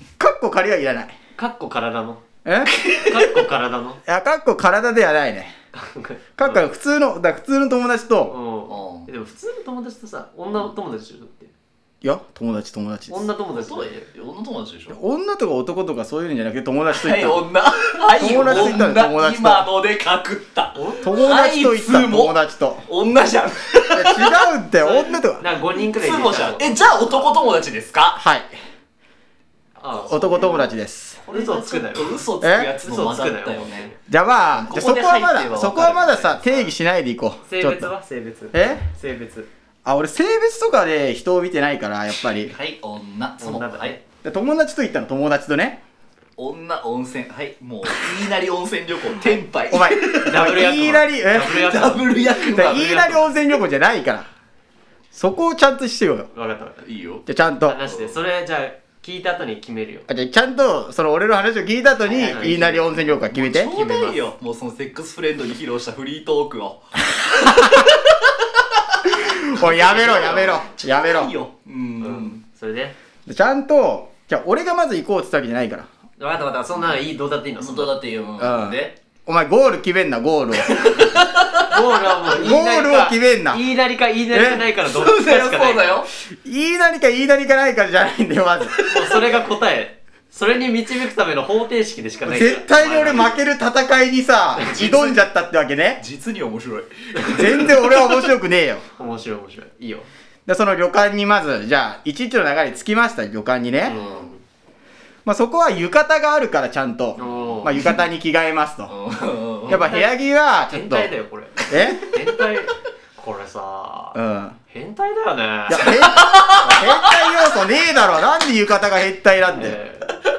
カッコ仮はいらないかっこ体のえ かっこ体のいやカッコ体ではないね カッコは普通のだから普通の友達とうんでも普通の友達とさ女友達でしょだっていや友達友達です女友達だそうよや女友達でしょ女とか男とかそういうんじゃなくて友達と行はっいたの女はい友達と行ったの友女達と今のでかくった友達と行ったはいいつもの友達と女じゃんいいや違うんだよ女とかなんか5人くらいついるもじゃんえじゃあ男友達ですかはいああ男友達です嘘つくなよちょっと嘘つくやつの嘘混つざくっなたよよねじゃあまあじゃあそこここではま入ってだはそこはまだわかさる定義しないでいこう性別ちょっとは性別え性別あ俺性別とかで人を見てないからやっぱりはい女その女だねはいで友達と行ったの友達とね女温泉はいもう言いなり温泉旅行天杯お前ダブル役言いなりえダブル役ダブルだ役からなのい言いなり温泉旅行じゃないからそこをちゃんとしてよよ分かった分かっいいよじゃあちゃんとた話してそれじゃあ聞いた後に決めるよあじゃあちゃんとその俺の話を聞いた後にはいはい言いなり温泉旅行は決めてちょうどいいよもうそのセックスフレンドに披露したフリートークをおいやめろやめろやめろいいようん、うんそれでちゃんとじゃあ俺がまず行こうって言ったわけじゃないから分かった分かったそんなのいいどうだっていいのそ本んなの当だっていう、うんでお前ゴール決めんなゴール をゴールはもう言いなりかゴールを決めんな言いなりか言いなりかないからどっそうちかだしよかそうないだよ言いなりか言いなりかないかじゃないんだよまずもうそれが答えそれに導くための方程式でしかないから絶対に俺負ける戦いにさ挑んじゃったってわけね実に面白い全然俺は面白くねえよ面白い面白いいいよでその旅館にまずじゃあ一日の流れに着きました旅館にね、うまあ、そこは浴衣があるからちゃんと、おーまあ、浴衣に着替えますとうんやっぱ部屋着はちょっ変と態だよこれえ変態これさうんいや変態だよね変変態要素ねえだろなんで浴衣が変態なんだよ、え